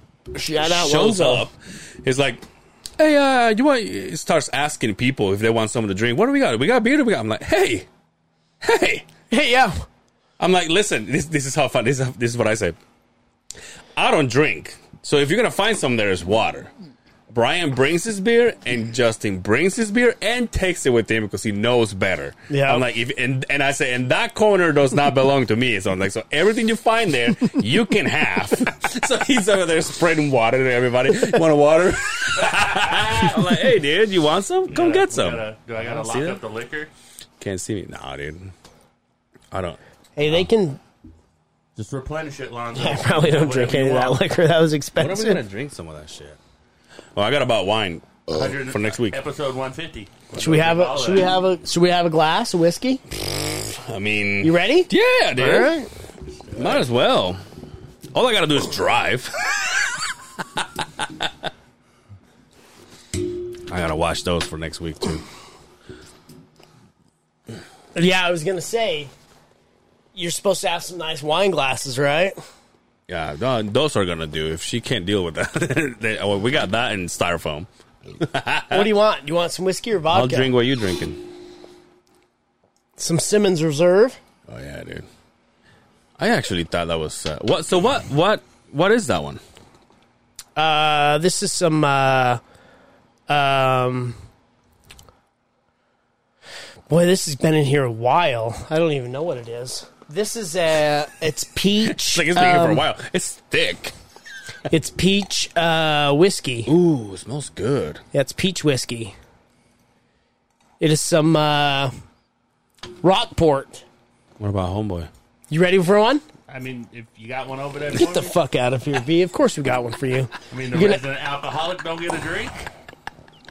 Shout out shows Lonzo. up. He's like, "Hey, uh, you want?" He starts asking people if they want something to drink. What do we got? We got beer. or We got. I'm like, "Hey, hey, hey, yeah." I'm like, "Listen, this this is how fun. This is this is what I say. I don't drink, so if you're gonna find some, there is water." Brian brings his beer and Justin brings his beer and takes it with him because he knows better. Yeah. I'm like, if, and, and I say, and that corner does not belong to me. So I'm like, so everything you find there, you can have. so he's over there spreading water to everybody. Want a water? I'm like, hey, dude, you want some? Come Gotta- get we some. gotta- do I gotta See lock that? up the liquor? Can't see me. Nah, dude. I don't. Hey, they can Just replenish it, Lonzo. I probably don't Whatever drink any you of that want. liquor. That was When are we going to expensive. drink some of that shit? Well, I got about wine Hundred- for next week. Episode 150. Should we have a should we have a should we have a glass of whiskey? I mean, You ready? yeah, dude. All right. Might as well. All I gotta do is drive. I gotta watch those for next week too. Yeah, I was gonna say you're supposed to have some nice wine glasses, right? Yeah, th- those are gonna do. If she can't deal with that, then, oh, we got that in styrofoam. What do you want? Do you want some whiskey or I'll vodka? drink what you drinking. some Simmons Reserve. Oh yeah, dude. I actually thought that was uh, what. So what? What? What is that one? Uh, this is some uh, um. Boy, this has been in here a while. I don't even know what it is. This is a it's peach. It's like it's been here for a um, while. It's thick. It's peach uh, whiskey. Ooh, it smells good. Yeah, it's peach whiskey. It is some uh, Rockport. What about homeboy? You ready for one? I mean, if you got one over there, Get the fuck out of here, V. Of course we got one for you. I mean, the You're gonna- resident alcoholic don't get a drink.